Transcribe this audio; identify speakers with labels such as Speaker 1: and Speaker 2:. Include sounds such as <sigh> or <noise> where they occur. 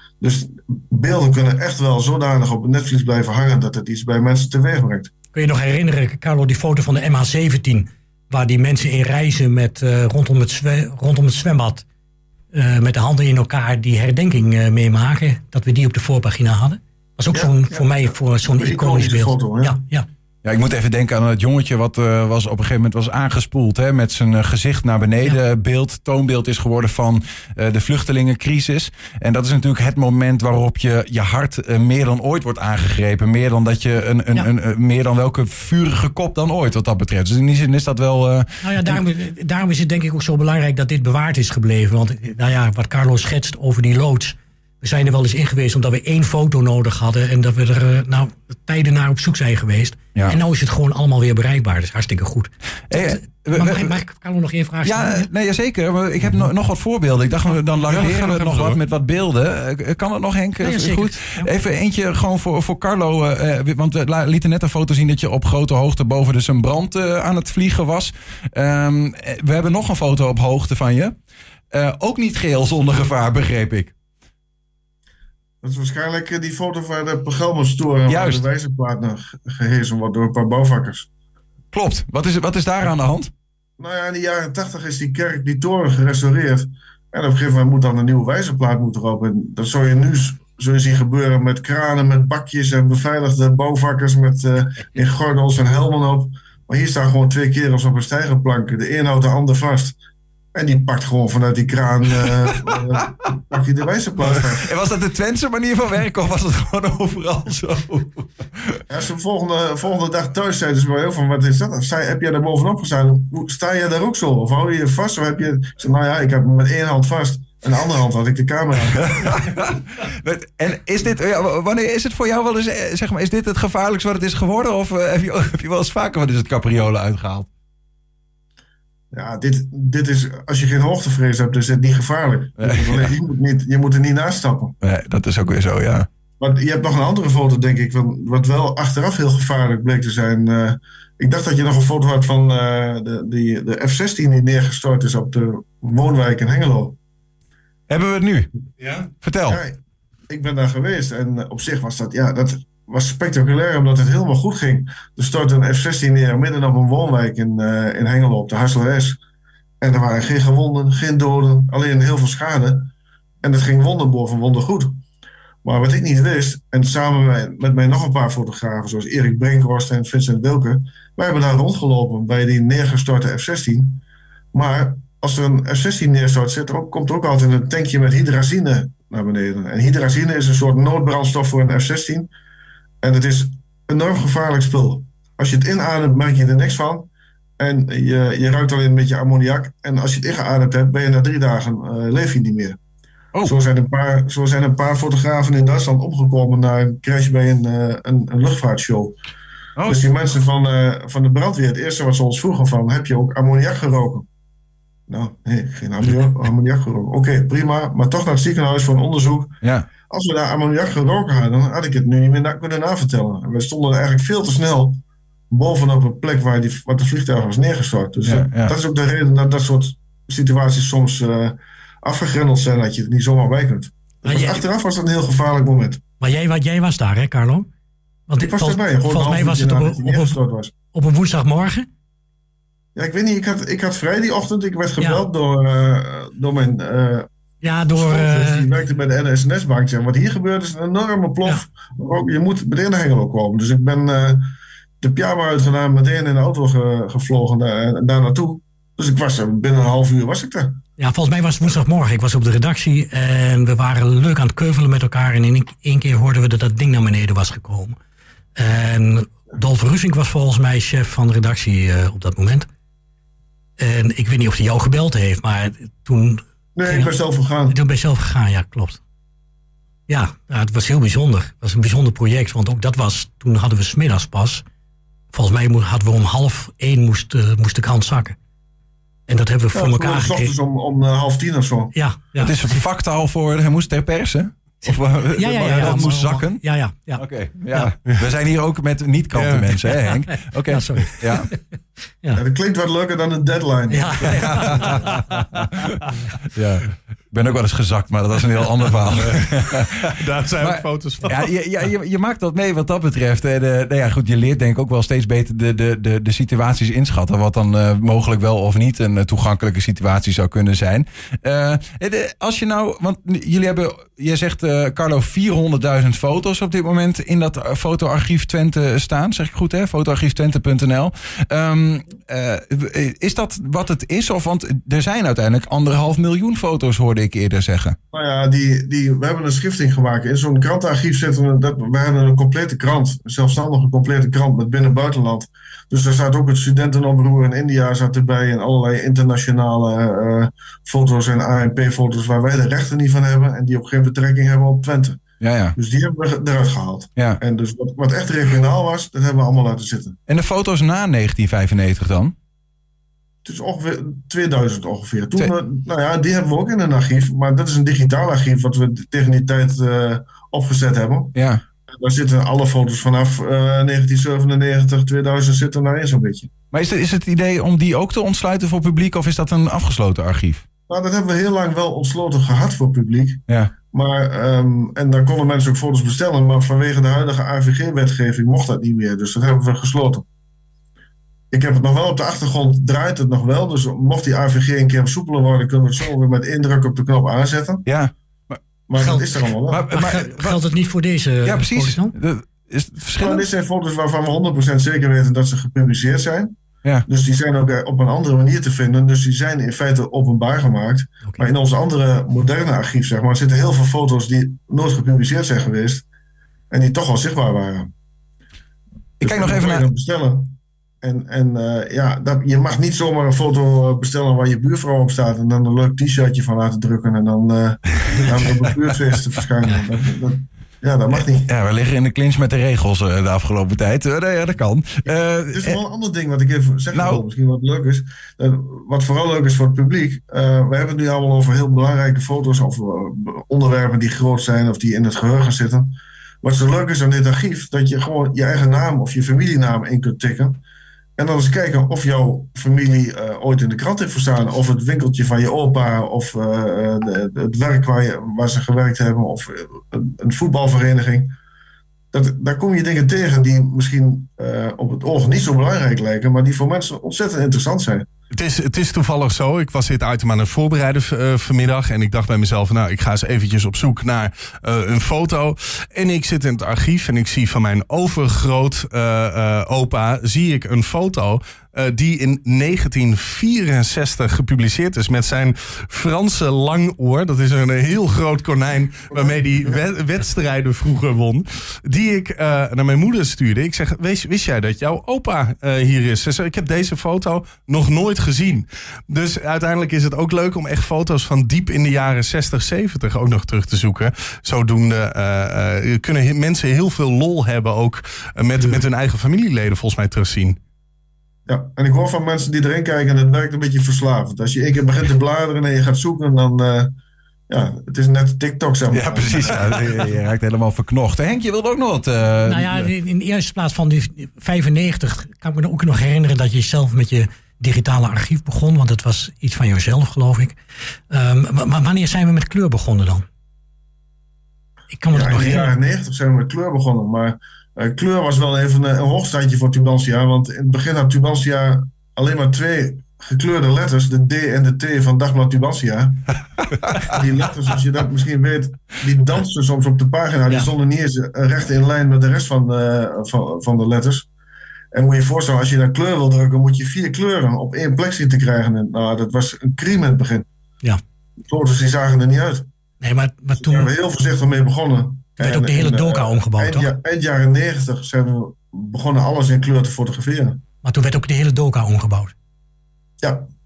Speaker 1: Dus beelden kunnen echt wel zodanig op netvlies blijven hangen dat het iets bij mensen teweeg brengt.
Speaker 2: Kun je nog herinneren, Carlo, die foto van de MH17... waar die mensen in reizen met, uh, rondom, het rondom het zwembad... Uh, met de handen in elkaar die herdenking uh, meemaken... dat we die op de voorpagina hadden. was ook
Speaker 1: Ja,
Speaker 2: zo'n,
Speaker 1: ja,
Speaker 2: voor mij voor zo'n iconisch beeld.
Speaker 1: foto,
Speaker 2: ja, ja.
Speaker 3: Ja, ik moet even denken aan het jongetje wat uh, was op een gegeven moment was aangespoeld. Hè, met zijn uh, gezicht naar beneden. Ja. Beeld, toonbeeld is geworden van uh, de vluchtelingencrisis. En dat is natuurlijk het moment waarop je je hart meer dan ooit wordt aangegrepen. Meer dan dat je een, een, ja. een, een, meer dan welke vurige kop dan ooit wat dat betreft. Dus in die zin is dat wel.
Speaker 2: nou ja, daarom, daarom is het denk ik ook zo belangrijk dat dit bewaard is gebleven. Want nou ja, wat Carlos schetst over die loods. We zijn er wel eens in geweest omdat we één foto nodig hadden. En dat we er uh, nou, tijden naar op zoek zijn geweest. Ja. En nu is het gewoon allemaal weer bereikbaar. Dat is hartstikke goed.
Speaker 3: Hey,
Speaker 2: dat, mag, mag, mag, ik Carlo nog één vraag
Speaker 3: stellen? Ja, nee, zeker. Maar ik heb no, nog wat voorbeelden. Ik dacht, dan lanceren we nog wat met wat beelden. Kan het nog, Henk?
Speaker 2: Ja,
Speaker 3: goed. Even eentje gewoon voor, voor Carlo. Want we lieten net een foto zien dat je op grote hoogte boven dus een brand aan het vliegen was. Um, we hebben nog een foto op hoogte van je. ook niet geheel zonder gevaar, begreep ik.
Speaker 1: Dat is waarschijnlijk die foto van de programmastoren waar de wijzerplaat gehezen wordt door een paar bouwvakkers.
Speaker 3: Klopt. Wat is, wat is daar aan de hand?
Speaker 1: Nou ja, in de jaren tachtig is die kerk, die toren gerestaureerd. En op een gegeven moment moet dan een nieuwe wijzerplaat moeten erop. En dat zou je nu zo zien gebeuren met kranen, met bakjes en beveiligde bouwvakkers met uh, in gordels en helmen op. Maar hier staan gewoon twee kerels op een stijgerplank. De een houdt de ander vast. En die pakt gewoon vanuit die kraan uh, uh, <laughs> pak je de wijzerplaat.
Speaker 3: En was dat de Twentse manier van werken of was het gewoon overal zo?
Speaker 1: Ja, ze volgende, volgende dag thuis zeiden ze bij heel van, wat is dat? Sta, heb jij daar bovenop gestaan? Sta jij daar ook zo? Of hou je je vast? Of heb je... Ik zei, nou ja, ik heb me met één hand vast. En de andere hand had ik de camera. <laughs>
Speaker 3: en is dit, ja, wanneer is het voor jou wel eens, zeg maar, is dit het gevaarlijkste wat het is geworden? Of heb, je, heb je wel eens vaker wat is het capriolen uitgehaald?
Speaker 1: Ja, dit, dit is, als je geen hoogtevrees hebt, is het niet gevaarlijk.
Speaker 3: Nee,
Speaker 1: je, moet niet, je moet er niet naast stappen.
Speaker 3: Nee, dat is ook weer zo, ja.
Speaker 1: Maar je hebt nog een andere foto, denk ik, van, wat wel achteraf heel gevaarlijk bleek te zijn. Uh, ik dacht dat je nog een foto had van uh, de, die, de F-16 die neergestort is op de woonwijk in Hengelo.
Speaker 3: Hebben we het nu?
Speaker 4: Ja.
Speaker 3: Vertel.
Speaker 1: Ja, ik ben daar geweest en op zich was dat, ja, dat was spectaculair omdat het helemaal goed ging. Er stortte een F-16 neer midden op een woonwijk in, uh, in Hengelo op de Hassel S. En er waren geen gewonden, geen doden, alleen heel veel schade. En het ging wonderboven wondergoed. Maar wat ik niet wist, en samen met, met mij nog een paar fotografen, zoals Erik Brinkhorst en Vincent Wilke, wij hebben daar rondgelopen bij die neergestorte F-16. Maar als er een F-16 neerstort, zit er ook, komt er ook altijd een tankje met hydrazine naar beneden. En hydrazine is een soort noodbrandstof voor een F-16. En het is een enorm gevaarlijk spul. Als je het inademt, merk je er niks van. En je, je ruikt alleen een beetje ammoniak. En als je het ingeademd hebt, ben je na drie dagen uh, leef je niet meer. Oh. Zo, zijn een paar, zo zijn een paar fotografen in Duitsland omgekomen na een crash bij een, uh, een, een, luchtvaartshow. Oh. Dus die mensen van, uh, van de brandweer, het eerste wat ze ons vroegen van, heb je ook ammoniak geroken? Nou, nee, geen ammoniak. Oké, okay, prima, maar toch naar het ziekenhuis voor een onderzoek.
Speaker 3: Ja.
Speaker 1: Als we daar ammoniak geroken hadden, dan had ik het nu niet meer na kunnen navertellen. En we stonden eigenlijk veel te snel bovenop een plek waar, die, waar de vliegtuig was neergestort. Dus ja, ja. dat is ook de reden dat dat soort situaties soms uh, afgegrendeld zijn, dat je het niet zomaar bij kunt. Dus jij, achteraf was dat een heel gevaarlijk moment.
Speaker 2: Maar jij, jij was daar, hè, Carlo?
Speaker 1: Want ik was erbij.
Speaker 2: Volgens mij was het op, op, op een woensdagmorgen.
Speaker 1: Ja, ik weet niet. Ik had, ik had vrij die ochtend. Ik werd gebeld ja. door, uh, door mijn uh,
Speaker 2: ja, door...
Speaker 1: Uh, die werkte bij de NSNS-bank. En wat hier gebeurt is een enorme plof. Ja. Je moet meteen naar Hengelo komen. Dus ik ben de pyjama uitgedaan, meteen in de auto ge, gevlogen daar, daar naartoe. Dus ik was er, binnen een half uur was ik er.
Speaker 2: Ja, volgens mij was het woensdagmorgen. Ik was op de redactie en we waren leuk aan het keuvelen met elkaar. En in één keer hoorden we dat dat ding naar beneden was gekomen. En Dolf Rusink was volgens mij chef van de redactie op dat moment. En ik weet niet of hij jou gebeld heeft, maar toen
Speaker 1: Nee, ik ben zelf gegaan.
Speaker 2: Toen ben je zelf gegaan, ja, klopt. Ja, het was heel bijzonder. Het was een bijzonder project, want ook dat was... Toen hadden we smiddags pas. Volgens mij hadden we om half één moest, uh, moest de krant zakken. En dat hebben we ja, voor elkaar gekregen.
Speaker 1: Om, om uh, half tien of zo.
Speaker 2: Ja, ja.
Speaker 3: Het is factaal voor... Hij moest ter persen. Of
Speaker 2: ja, ja, ja, ja,
Speaker 3: dat moest zakken?
Speaker 2: Ja, ja. ja.
Speaker 3: Oké, okay, ja. ja. We zijn hier ook met niet-krantenmensen, hè Henk? Oké, okay.
Speaker 2: ja, sorry.
Speaker 3: Ja.
Speaker 1: Ja. dat klinkt wat leuker dan een deadline.
Speaker 2: Ja,
Speaker 3: ja. <laughs> ben ook wel eens gezakt, maar dat is een heel ander verhaal. <laughs> <laughs>
Speaker 4: Daar zijn
Speaker 3: Maar-
Speaker 4: ook foto's van.
Speaker 3: Ja, je, ja, je, je maakt dat mee wat dat betreft. En, eh, nou ja, goed, je leert denk ik ook wel steeds beter de, de, de, de situaties inschatten. Wat dan eh, mogelijk wel of niet een eh, toegankelijke situatie zou kunnen zijn. Eh, de- als je nou, want jullie hebben, je zegt Carlo, 400.000 foto's op dit moment in dat fotoarchief Twente staan. Zeg ik goed hè? Fotoarchieftvente.nl. Ehm, eh, is dat wat het is? Of want er zijn uiteindelijk anderhalf miljoen foto's, hoorde ik eerder zeggen.
Speaker 1: Nou ja, die, die, we hebben een schifting gemaakt. In zo'n krantenarchief zitten we, dat, we hebben een complete krant. Een zelfstandige complete krant met binnen- en buitenland. Dus daar staat ook het studentenoproer in India zat erbij. En allerlei internationale eh, foto's en ANP-foto's waar wij de rechten niet van hebben. En die ook geen betrekking hebben op Twente.
Speaker 3: Ja, ja.
Speaker 1: Dus die hebben we eruit gehaald.
Speaker 3: ja.
Speaker 1: En dus wat, wat echt regionaal was, dat hebben we allemaal laten zitten.
Speaker 3: En de foto's na 1995 dan?
Speaker 1: Het is ongeveer 2000 ongeveer. Toen, eh, nou ja, die hebben we ook in een archief. Maar dat is een digitaal archief wat we tegen die tijd eh, opgezet hebben.
Speaker 3: Ja.
Speaker 1: Daar zitten alle foto's vanaf eh, 1997, 2000 zitten daarin zo'n beetje.
Speaker 3: Maar is het, is het idee om die ook te ontsluiten voor publiek of is dat een afgesloten archief?
Speaker 1: Nou, dat hebben we heel lang wel ontsloten gehad voor publiek.
Speaker 3: Ja.
Speaker 1: Maar, ehm, en dan konden mensen ook foto's bestellen. Maar vanwege de huidige AVG-wetgeving mocht dat niet meer. Dus dat hebben we gesloten. Ik heb het nog wel op de achtergrond, draait het nog wel. Dus mocht die AVG een keer soepeler worden, kunnen we het zo weer met indruk op de knop aanzetten.
Speaker 3: Ja,
Speaker 1: Maar
Speaker 2: Geld-
Speaker 1: dat is er allemaal wel.
Speaker 3: maar,
Speaker 2: Maar
Speaker 3: maar-
Speaker 2: gel- geldt het niet voor deze
Speaker 3: ja
Speaker 2: foto's
Speaker 3: precies.
Speaker 2: dan?
Speaker 3: Is het
Speaker 1: Nou, dit zijn foto's waarvan we 100% zeker weten dat ze gepubliceerd zijn.
Speaker 3: Ja.
Speaker 1: Dus die zijn ook eh, op een andere manier te vinden. Dus die zijn in feite openbaar gemaakt. Maar in ons andere moderne archief, zeg maar, zitten heel veel foto's die nooit gepubliceerd zijn geweest. En die toch wel zichtbaar waren.
Speaker 3: Ik kijk nog
Speaker 1: dan
Speaker 3: even naar...
Speaker 1: bestellen. En, en eh, ja, dat, je mag niet zomaar een foto eh, bestellen waar je buurvrouw op staat. En dan een leuk t-shirtje van laten drukken. En dan, <laughs> dan op een buurtfeest te verschijnen. Dat, dat, ja, dat mag niet.
Speaker 3: Ja, we liggen in de clinch met de regels eh, de afgelopen tijd. Eh, ja, dat kan. Eh,
Speaker 1: Het is wel een ander ding wat ik even zeg.
Speaker 3: Nou.
Speaker 1: wil, misschien wat leuk is. Wat vooral leuk is voor het publiek. we hebben het nu allemaal over heel belangrijke foto's. Of onderwerpen die groot zijn of die in het geheugen zitten. Wat zo leuk is aan dit archief. Dat je gewoon je eigen naam of je familienaam in kunt tikken. En dan eens kijken of jouw familie eh, ooit in de krant heeft verstaan. Of het winkeltje van je opa. Of eh, de- het werk waar, je, waar ze gewerkt hebben. Of eh, een, een voetbalvereniging. Dat, daar kom je dingen tegen die misschien eh, op het oog niet zo belangrijk lijken. Maar die voor mensen ontzettend interessant zijn.
Speaker 4: Het is, het is toevallig zo. Ik was dit item aan het voorbereiden eh, vanmiddag. En ik dacht bij mezelf, nou, ik ga eens eventjes op zoek naar eh, een foto. En ik zit in het archief en ik zie van mijn overgroot eh, opa... zie ik een foto eh, die in 1964 gepubliceerd is... met zijn Franse langoor. Dat is een heel groot konijn waarmee hij we- wedstrijden vroeger won. Die ik eh, naar mijn moeder stuurde. Ik zeg, wist, wist jij dat jouw opa eh, hier is? Ze zei, ik heb deze foto nog nooit gezien. Dus uiteindelijk is het ook leuk om echt foto's van diep in de jaren 60, 70 ook nog terug te zoeken. Zodoende kunnen mensen heel veel lol hebben ook met, met hun eigen familieleden volgens mij terugzien.
Speaker 1: Ja, en ik hoor van mensen die erin kijken en het werkt een beetje verslavend. Als je één keer begint te bladeren en je gaat zoeken, dan. eh, ja, het is net TikTok, zeg maar.
Speaker 3: ja, precies. Ja, je, je raakt helemaal verknocht. Henk, je wilde ook nog wat... eh,
Speaker 2: Nou ja, in in de eerste plaats van die 95 kan ik me ook nog herinneren dat je zelf met je digitale archief begon. Want dat was iets van jezelf, geloof ik. Ehm, maar, wanneer zijn we met kleur begonnen dan? Ik kan me
Speaker 1: Ja,
Speaker 2: dat
Speaker 1: in
Speaker 2: nog
Speaker 1: de jaren
Speaker 2: herinneren.
Speaker 1: 90 zijn we met kleur begonnen. Maar eh, kleur was wel even een, een hoogstandje voor Tubantia. Want in het begin had Tubantia alleen maar twee gekleurde letters. De D en de T van Dagblad Tubantia. <laughs> die letters, als je dat misschien weet, die dansten soms op de pagina. Die
Speaker 2: Ja.
Speaker 1: stonden niet eens eh, recht in lijn met de rest van de, van, van de letters. En moet je je voorstellen, als je daar kleur wil drukken, moet je vier kleuren op één plek zien te krijgen. En, nou, dat was een crime in het begin.
Speaker 2: Ja.
Speaker 1: De foto's die zagen er niet uit.
Speaker 2: Nee, maar, maar
Speaker 1: Daar zijn we
Speaker 2: toen,
Speaker 1: heel voorzichtig mee begonnen.
Speaker 2: Werd ook de hele
Speaker 1: En, eh,
Speaker 2: doka omgebouwd,
Speaker 1: eind,
Speaker 2: toch?
Speaker 1: ja- eind jaren 90 zijn we begonnen alles in kleur te fotograferen.
Speaker 2: maar toen werd ook de hele doka omgebouwd.
Speaker 1: Ja,